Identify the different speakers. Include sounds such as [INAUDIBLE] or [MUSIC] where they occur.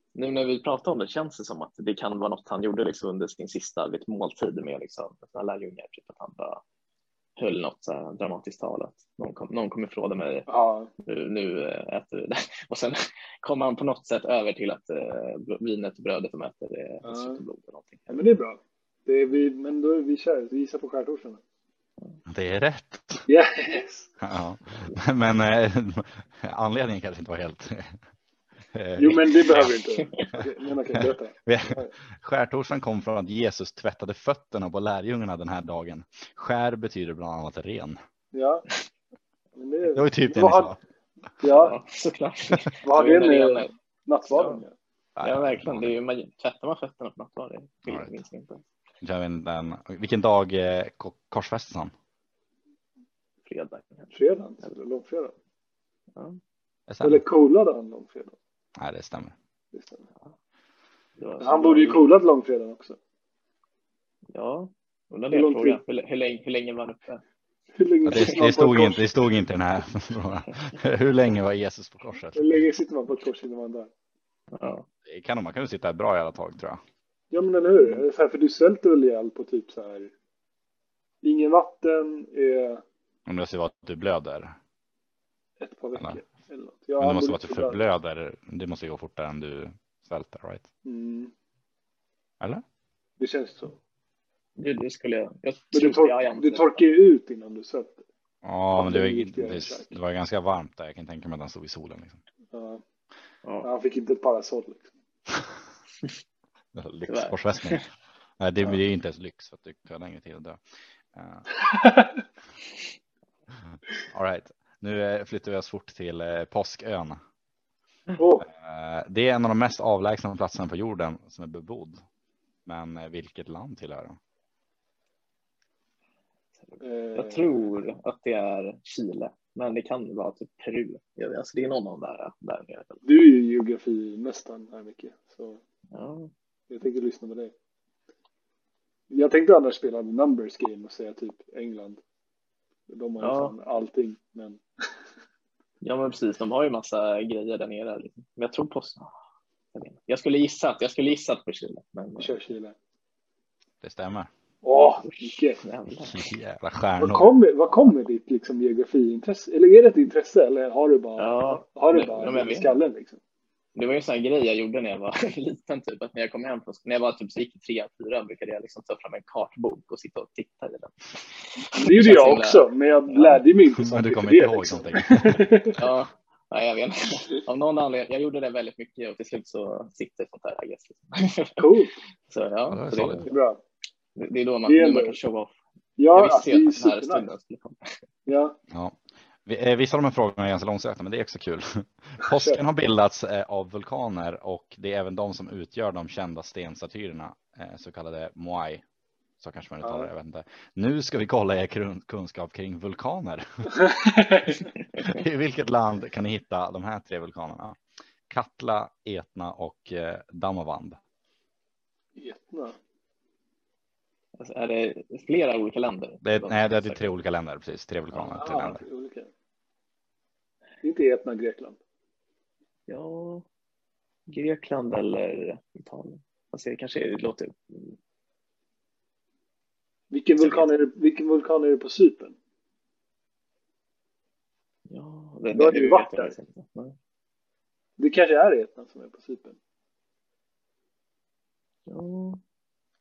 Speaker 1: nu när vi pratar om det känns det som att det kan vara något han gjorde liksom under sin sista vet, måltid med liksom, sina lärjungar, typ att han bara höll något så här dramatiskt tal att någon, kom, någon kommer fråga mig,
Speaker 2: Ja,
Speaker 1: nu, nu eh, äter vi det. [LAUGHS] Och sen kommer han på något sätt över till att eh, vinet och brödet de äter är
Speaker 2: Ja.
Speaker 1: kött och blod eller någonting.
Speaker 2: ja, men det är bra. Det är vi, men då, vi kör, vi gissar på skärtorsdagen.
Speaker 3: Det är rätt.
Speaker 2: Yes!
Speaker 3: Ja. [LAUGHS] Men eh, [LAUGHS] anledningen kanske inte var helt. eh,
Speaker 2: Jo, men det behöver vi inte. Okej, Men okej, berätta.
Speaker 3: Skärtorsdagen kom från att Jesus tvättade fötterna på lärjungarna den här dagen. Skär betyder bland annat ren.
Speaker 2: Ja. Men det,
Speaker 3: Det var ju typ det ni
Speaker 2: Vad
Speaker 3: sa.
Speaker 2: Ja,
Speaker 1: såklart.
Speaker 2: vad
Speaker 1: [LAUGHS]
Speaker 2: har
Speaker 1: Jo,
Speaker 2: det
Speaker 1: men
Speaker 2: med
Speaker 1: är-
Speaker 2: nattvarden ja.
Speaker 1: Ja, verkligen. Det är ju, man, tvättar man fötterna på nattvarden? Det minns jag inte.
Speaker 3: Jag vet inte, den- vilken dag eh, ko- korsfästes han?
Speaker 1: Fredag.
Speaker 2: Fredagen, eller långfredagen.
Speaker 3: Det stämmer.
Speaker 2: Eller coolade han långfredagen?
Speaker 3: Nej, det stämmer.
Speaker 2: Det stämmer.
Speaker 1: Det var-
Speaker 2: Han borde ju coolat långfredagen också.
Speaker 1: Ja, undrar
Speaker 2: Hur lång
Speaker 1: det frågan. Hur, hur, länge, hur länge var han uppe?
Speaker 2: Hur länge
Speaker 3: Ja, det,
Speaker 2: sitter man
Speaker 3: det,
Speaker 2: på ett
Speaker 3: stod
Speaker 2: kors?
Speaker 3: inte, det stod inte i den här frågan. [LAUGHS] Hur länge var Jesus på korset?
Speaker 2: Hur länge sitter man på ett kors innan man dör?
Speaker 1: Ja.
Speaker 3: Det Kan, man kan ju sitta här bra i alla tag tror jag.
Speaker 2: Ja, men eller hur? Eller Så här, för du svälter väl ihjäl på typ så här. Ingen vatten eh, är
Speaker 3: Om det måste vara att du blöder.
Speaker 2: ett par veckor. Eller något. Ja,
Speaker 3: Men det
Speaker 2: han
Speaker 3: måste
Speaker 2: borde
Speaker 3: vara att du
Speaker 2: coola.
Speaker 3: förblöder. Det måste gå fortare än du svälter, right?
Speaker 2: Mm,
Speaker 3: Eller?
Speaker 2: det känns så.
Speaker 1: Det, det skulle jag... jag
Speaker 2: Men du,
Speaker 1: trodde jag
Speaker 2: tor-
Speaker 1: egentligen-
Speaker 2: du torkar ju ut innan du svälter.
Speaker 3: Ja, men det, var ju-
Speaker 2: det är
Speaker 3: det, det var ganska varmt där. Jag kan tänka mig att han stod i solen. Liksom.
Speaker 2: Ja,
Speaker 1: Ja.
Speaker 2: han fick inte ett parasoll liksom.
Speaker 3: Lyxkorsfästning. Nej, det, det är ju inte ens lyx för att du kan längre tid att dö. Eh, [LAUGHS] All right. Nu eh, flyttar vi oss fort till eh, Påskön.
Speaker 2: Åh,
Speaker 3: Eh, Det är en av de mest avlägsna platserna på jorden som är bebodd. Men eh, vilket land tillhör den?
Speaker 2: eh,
Speaker 1: Jag tror att det är Chile, men det kan vara typ Peru. Jag vet, Alltså det är någon av de där, där nere.
Speaker 2: Du är ju geografimästaren här Micke, så
Speaker 1: Ja.
Speaker 2: jag tänker lyssna på dig. Jag tänkte annars spela The Numbers Game och säga typ England. De har ju
Speaker 1: Ja.
Speaker 2: fan allting, men
Speaker 1: ja, men precis. De har ju massa grejer där nere. liksom. Men jag tror på... Jag, vet inte. jag skulle gissa att jag skulle gissa på Chile, men...
Speaker 2: vi kör Chile.
Speaker 3: Det stämmer.
Speaker 2: Åh, Micke!
Speaker 1: Jävlar.
Speaker 3: [LAUGHS] Jävla
Speaker 2: Vad
Speaker 3: stjärnor.
Speaker 2: kommer, vad kommer ditt liksom, geografiintresse? Eller är det ett intresse eller har du bara,
Speaker 1: Ja,
Speaker 2: har du
Speaker 1: men-
Speaker 2: bara
Speaker 1: ja, men jag
Speaker 2: i
Speaker 1: vet.
Speaker 2: skallen liksom?
Speaker 1: Det var ju en sån här grej jag gjorde när jag var [LAUGHS] liten, typ att när jag kom hem från när jag var typ så gick i trean, fyran brukade jag liksom ta fram en kartbok och sitta och titta i den.
Speaker 2: Det gjorde
Speaker 1: känns
Speaker 2: jag
Speaker 1: himla-
Speaker 2: också, men jag lärde mig inte så
Speaker 3: Men [LAUGHS] du
Speaker 2: mycket
Speaker 3: kommer
Speaker 2: för
Speaker 3: inte
Speaker 2: det,
Speaker 3: ihåg
Speaker 2: liksom.
Speaker 3: någonting.
Speaker 2: [LAUGHS]
Speaker 1: Ja, nej, jag vet inte. Av någon anledning, jag gjorde det väldigt mycket och till slut så sitter sånt där, I guess. liksom.
Speaker 2: Coolt,
Speaker 1: [LAUGHS] Så
Speaker 3: det
Speaker 1: ja,
Speaker 3: är
Speaker 1: så
Speaker 3: solid.
Speaker 1: det,
Speaker 2: bra.
Speaker 1: det är då man,
Speaker 2: Det är
Speaker 1: då man
Speaker 2: ändå-
Speaker 1: kan show off. Jag
Speaker 2: Ja,
Speaker 1: visste
Speaker 2: alltså, det
Speaker 1: ju
Speaker 2: är
Speaker 1: att den
Speaker 2: supernice.
Speaker 1: här stunden skulle komma.
Speaker 2: Ja,
Speaker 1: [LAUGHS]
Speaker 3: Ja. Vi- eh, Vissa av de här frågorna är ganska långsökta, men det är också kul. [LAUGHS] Påsken har bildats eh, av vulkaner och det är även de som utgör de kända stenstatyerna, eh, så kallade moai. Så kanske man uttalar det, jag vet inte. Nu ska vi kolla er kun- kunskap kring vulkaner. I vilket land kan ni hitta de här tre vulkanerna? Katla, Etna och eh, Damavand.
Speaker 2: Etna.
Speaker 1: Alltså, är det flera olika länder?
Speaker 3: Det är, nej, det är tre olika länder, precis. Tre vulkaner, tre
Speaker 2: Ah,
Speaker 3: länder.
Speaker 2: det är olika. Det är inte Etna Grekland.
Speaker 1: Ja, Grekland eller Italien. Alltså, det kanske är- det låter...
Speaker 2: Vilken vulkan, är det, vilken vulkan är det på Cypern?
Speaker 1: Ja, det,
Speaker 2: Då har du
Speaker 1: vet
Speaker 2: varit
Speaker 1: jag
Speaker 2: där.
Speaker 1: faktiskt inte. Nej.
Speaker 2: Det kanske är Etna som är på Cypern.
Speaker 1: Ja,